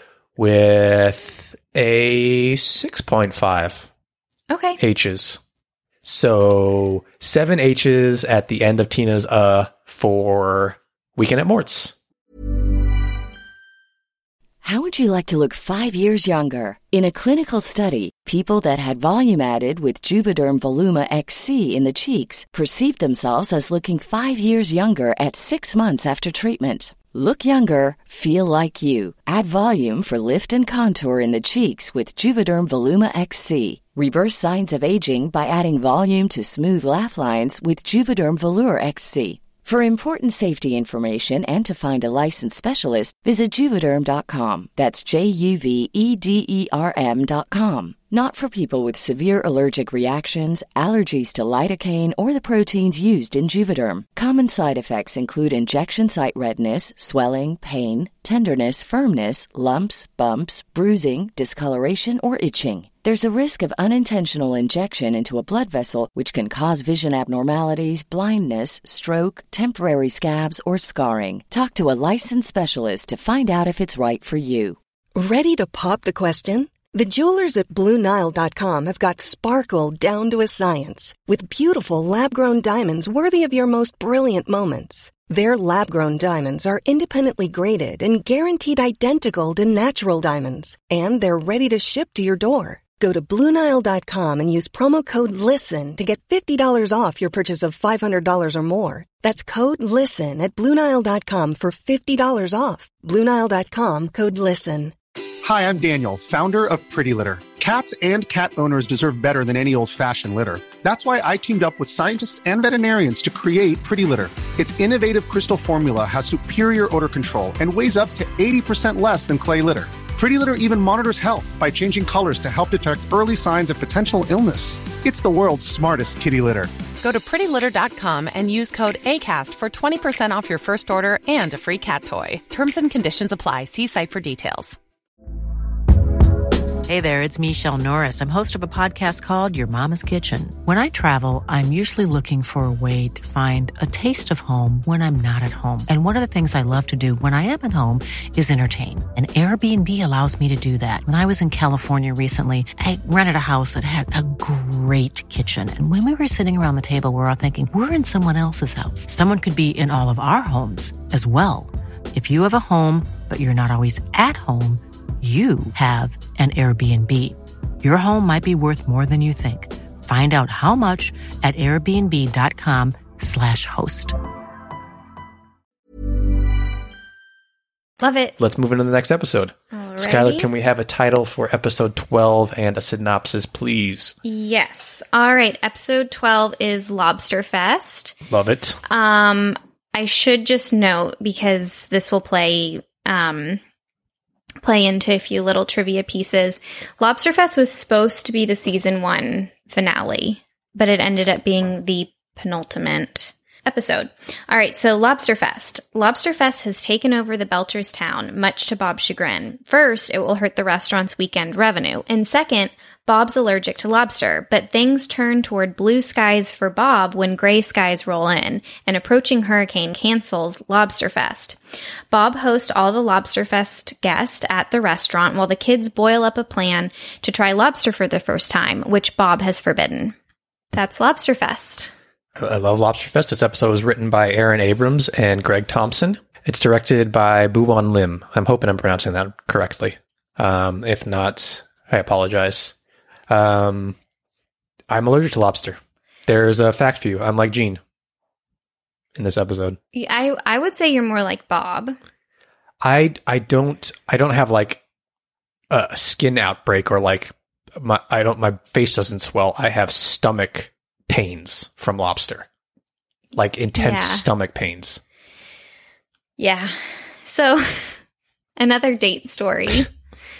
with a six point five Okay. H's. So seven H's at the end of Tina's uh for weekend at Mort's. How would you like to look five years younger? In a clinical study, people that had volume added with Juvederm Voluma XC in the cheeks perceived themselves as looking five years younger at six months after treatment. Look younger, feel like you. Add volume for lift and contour in the cheeks with Juvederm Voluma XC. Reverse signs of aging by adding volume to smooth laugh lines with Juvederm Volure XC. For important safety information and to find a licensed specialist, visit juvederm.com. That's J U V E D E R M.com. Not for people with severe allergic reactions, allergies to lidocaine, or the proteins used in Juvederm. Common side effects include injection site redness, swelling, pain, tenderness, firmness, lumps, bumps, bruising, discoloration, or itching. There's a risk of unintentional injection into a blood vessel, which can cause vision abnormalities, blindness, stroke, temporary scabs, or scarring. Talk to a licensed specialist to find out if it's right for you. Ready to pop the question? The jewelers at BlueNile.com have got sparkle down to a science with beautiful lab grown diamonds worthy of your most brilliant moments. Their lab grown diamonds are independently graded and guaranteed identical to natural diamonds, and they're ready to ship to your door. Go to BlueNile.com and use promo code LISTEN to get $50 off your purchase of $500 or more. That's code LISTEN at BlueNile.com for $50 off. BlueNile.com code LISTEN. Hi, I'm Daniel, founder of Pretty Litter. Cats and cat owners deserve better than any old fashioned litter. That's why I teamed up with scientists and veterinarians to create Pretty Litter. Its innovative crystal formula has superior odor control and weighs up to 80% less than clay litter. Pretty Litter even monitors health by changing colors to help detect early signs of potential illness. It's the world's smartest kitty litter. Go to prettylitter.com and use code ACAST for 20% off your first order and a free cat toy. Terms and conditions apply. See site for details. Hey there, it's Michelle Norris. I'm host of a podcast called Your Mama's Kitchen. When I travel, I'm usually looking for a way to find a taste of home when I'm not at home. And one of the things I love to do when I am at home is entertain. And Airbnb allows me to do that. When I was in California recently, I rented a house that had a great kitchen. And when we were sitting around the table, we're all thinking, we're in someone else's house. Someone could be in all of our homes as well. If you have a home, but you're not always at home, you have an Airbnb. Your home might be worth more than you think. Find out how much at airbnb.com/slash host. Love it. Let's move into the next episode. Alrighty. Skylar, can we have a title for episode 12 and a synopsis, please? Yes. All right. Episode 12 is Lobster Fest. Love it. Um, I should just note because this will play um play into a few little trivia pieces. Lobsterfest was supposed to be the season 1 finale, but it ended up being the penultimate episode. All right, so Lobsterfest. Lobsterfest has taken over the Belcher's town, much to Bob's chagrin. First, it will hurt the restaurant's weekend revenue, and second, Bob's allergic to lobster, but things turn toward blue skies for Bob when gray skies roll in. An approaching hurricane cancels Lobsterfest. Bob hosts all the Lobsterfest guests at the restaurant while the kids boil up a plan to try lobster for the first time, which Bob has forbidden. That's Lobsterfest. I I love Lobster Fest. This episode was written by Aaron Abrams and Greg Thompson. It's directed by Buwon Lim. I'm hoping I'm pronouncing that correctly. Um, if not, I apologize. Um, I'm allergic to lobster. There's a fact for you. I'm like Gene in this episode. I, I would say you're more like Bob. I I don't I don't have like a skin outbreak or like my I don't my face doesn't swell. I have stomach pains from lobster. Like intense Yeah. stomach pains. Yeah. So, another date story.